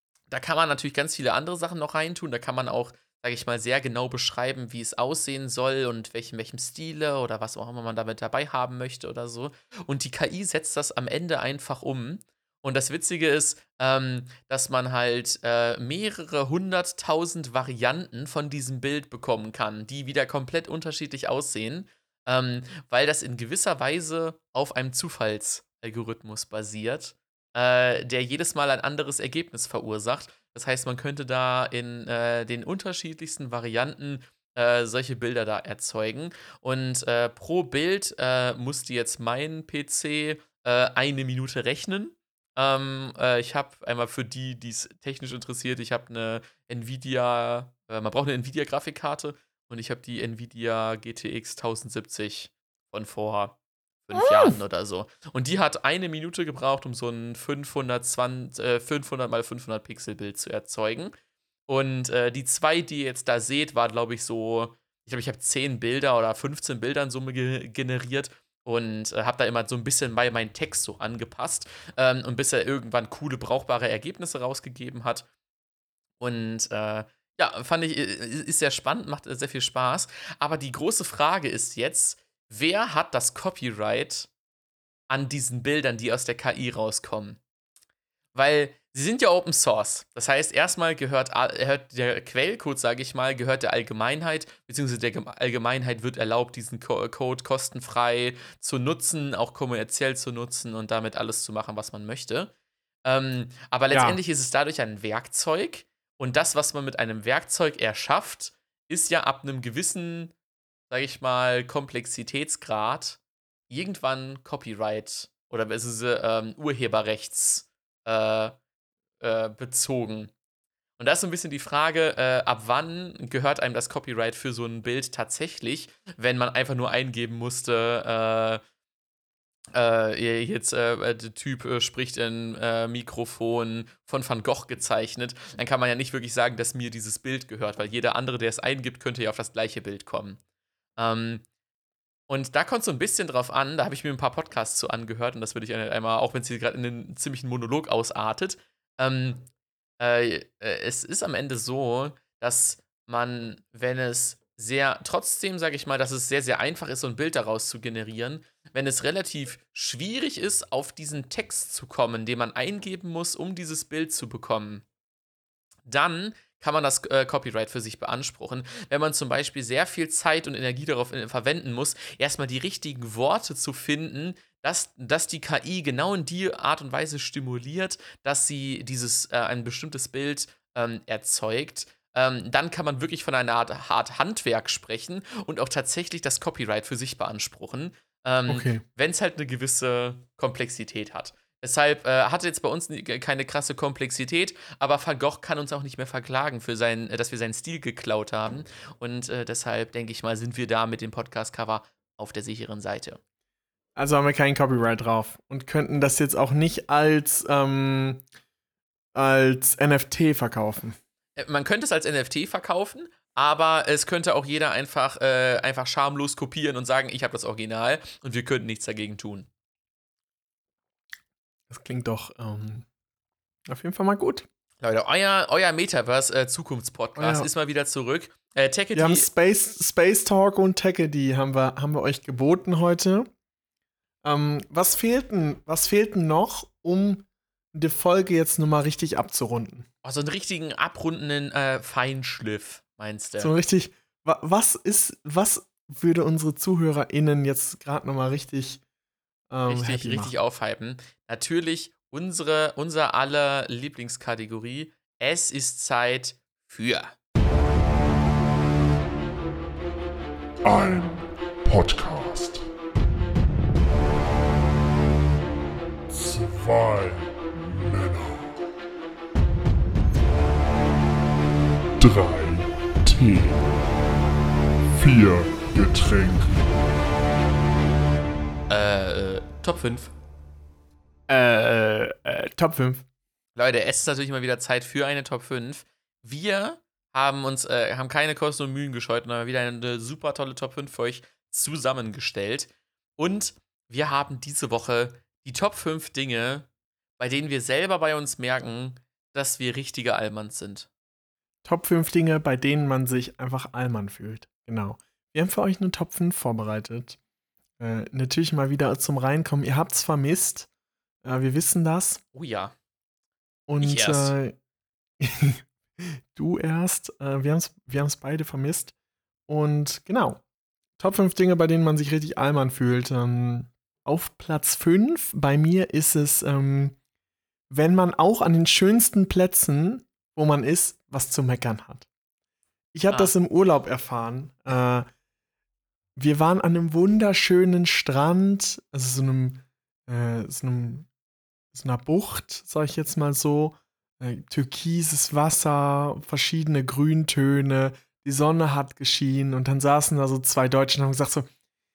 da kann man natürlich ganz viele andere Sachen noch reintun. Da kann man auch, sage ich mal, sehr genau beschreiben, wie es aussehen soll und welchen, welchem Stile oder was auch immer man damit dabei haben möchte oder so. Und die KI setzt das am Ende einfach um und das Witzige ist, ähm, dass man halt äh, mehrere hunderttausend Varianten von diesem Bild bekommen kann, die wieder komplett unterschiedlich aussehen, ähm, weil das in gewisser Weise auf einem Zufallsalgorithmus basiert, äh, der jedes Mal ein anderes Ergebnis verursacht. Das heißt, man könnte da in äh, den unterschiedlichsten Varianten äh, solche Bilder da erzeugen. Und äh, pro Bild äh, musste jetzt mein PC eine Minute rechnen. Ähm, äh, ich habe einmal für die, die es technisch interessiert, ich habe eine Nvidia, äh, man braucht eine Nvidia-Grafikkarte und ich habe die Nvidia GTX 1070 von vor fünf oh. Jahren oder so. Und die hat eine Minute gebraucht, um so ein 520, äh, 500 mal 500 Pixel Bild zu erzeugen. Und äh, die zwei, die ihr jetzt da seht, war, glaube ich, so, ich glaube, ich habe 10 Bilder oder 15 Bilder in Summe ge generiert und äh, habe da immer so ein bisschen bei meinen Text so angepasst ähm, und bis er irgendwann coole, brauchbare Ergebnisse rausgegeben hat. Und äh, ja, fand ich, ist sehr spannend, macht sehr viel Spaß. Aber die große Frage ist jetzt, wer hat das Copyright an diesen Bildern, die aus der KI rauskommen? Weil sie sind ja Open Source. Das heißt, erstmal gehört, der Quellcode, sage ich mal, gehört der Allgemeinheit, beziehungsweise der Allgemeinheit wird erlaubt, diesen Code kostenfrei zu nutzen, auch kommerziell zu nutzen und damit alles zu machen, was man möchte. Ähm, aber letztendlich ja. ist es dadurch ein Werkzeug und das, was man mit einem Werkzeug erschafft, ist ja ab einem gewissen, sage ich mal, Komplexitätsgrad irgendwann Copyright oder es ist ähm, Urheberrechts äh, äh, bezogen. Und da ist so ein bisschen die Frage, äh, ab wann gehört einem das Copyright für so ein Bild tatsächlich, wenn man einfach nur eingeben musste, äh, äh, jetzt äh, der Typ spricht in Mikrofon von Van Gogh gezeichnet, dann kann man ja nicht wirklich sagen, dass mir dieses Bild gehört, weil jeder andere, der es eingibt, könnte ja auf das gleiche Bild kommen. Ähm, und da kommt so ein bisschen drauf an, da habe ich mir ein paar Podcasts zu angehört und das würde ich einmal, auch wenn es hier gerade in einen ziemlichen Monolog ausartet. Ähm, äh, äh, es ist am Ende so, dass man, wenn es sehr, trotzdem sage ich mal, dass es sehr, sehr einfach ist, so ein Bild daraus zu generieren, wenn es relativ schwierig ist, auf diesen Text zu kommen, den man eingeben muss, um dieses Bild zu bekommen, dann kann man das äh, Copyright für sich beanspruchen. Wenn man zum Beispiel sehr viel Zeit und Energie darauf in, äh, verwenden muss, erstmal die richtigen Worte zu finden, dass, dass die KI genau in die Art und Weise stimuliert, dass sie dieses äh, ein bestimmtes Bild ähm, erzeugt, ähm, dann kann man wirklich von einer Art, Art, Handwerk sprechen und auch tatsächlich das Copyright für sich beanspruchen, ähm, okay. wenn es halt eine gewisse Komplexität hat. Deshalb äh, hatte jetzt bei uns keine krasse Komplexität, aber Van Gogh kann uns auch nicht mehr verklagen, für sein, äh, dass wir seinen Stil geklaut haben. Und äh, deshalb denke ich mal, sind wir da mit dem Podcast-Cover auf der sicheren Seite. Also haben wir keinen Copyright drauf und könnten das jetzt auch nicht als, ähm, als NFT verkaufen. Äh, man könnte es als NFT verkaufen, aber es könnte auch jeder einfach, äh, einfach schamlos kopieren und sagen, ich habe das Original und wir könnten nichts dagegen tun. Das klingt doch ähm, auf jeden Fall mal gut. Leute, euer, euer Metaverse-Zukunftspodcast äh, ist mal wieder zurück. Äh, wir haben Space, Space Talk und Techedy haben wir, haben wir euch geboten heute. Ähm, was, fehlt denn, was fehlt denn noch, um die Folge jetzt nochmal richtig abzurunden? Oh, so einen richtigen abrundenden äh, Feinschliff, meinst du? So richtig, wa was ist, was würde unsere ZuhörerInnen jetzt gerade nochmal richtig ähm, richtig, richtig aufhypen. Natürlich unsere, unser aller Lieblingskategorie. Es ist Zeit für ein Podcast. Zwei Männer. Drei Tee. Vier Getränke. Äh, Top 5. Äh, äh, Top 5. Leute, es ist natürlich mal wieder Zeit für eine Top 5. Wir haben uns, äh, haben keine Kosten und Mühen gescheut und haben wieder eine super tolle Top 5 für euch zusammengestellt. Und wir haben diese Woche die Top 5 Dinge, bei denen wir selber bei uns merken, dass wir richtige Allmanns sind. Top 5 Dinge, bei denen man sich einfach Allmann fühlt. Genau. Wir haben für euch eine Top 5 vorbereitet. Äh, natürlich mal wieder zum Reinkommen. Ihr habt es vermisst. Äh, wir wissen das. Oh ja. Und Ich erst. Äh, du erst. Äh, wir haben es wir haben's beide vermisst. Und genau. Top 5 Dinge, bei denen man sich richtig Allmann fühlt. Ähm, auf Platz 5 bei mir ist es, ähm, wenn man auch an den schönsten Plätzen, wo man ist, was zu meckern hat. Ich habe Ah. das im Urlaub erfahren. Äh, wir waren an einem wunderschönen Strand, also so einem, äh, so einem so einer Bucht, sag ich jetzt mal so. Äh, türkises Wasser, verschiedene Grüntöne, die Sonne hat geschienen und dann saßen da so zwei Deutsche und haben gesagt so,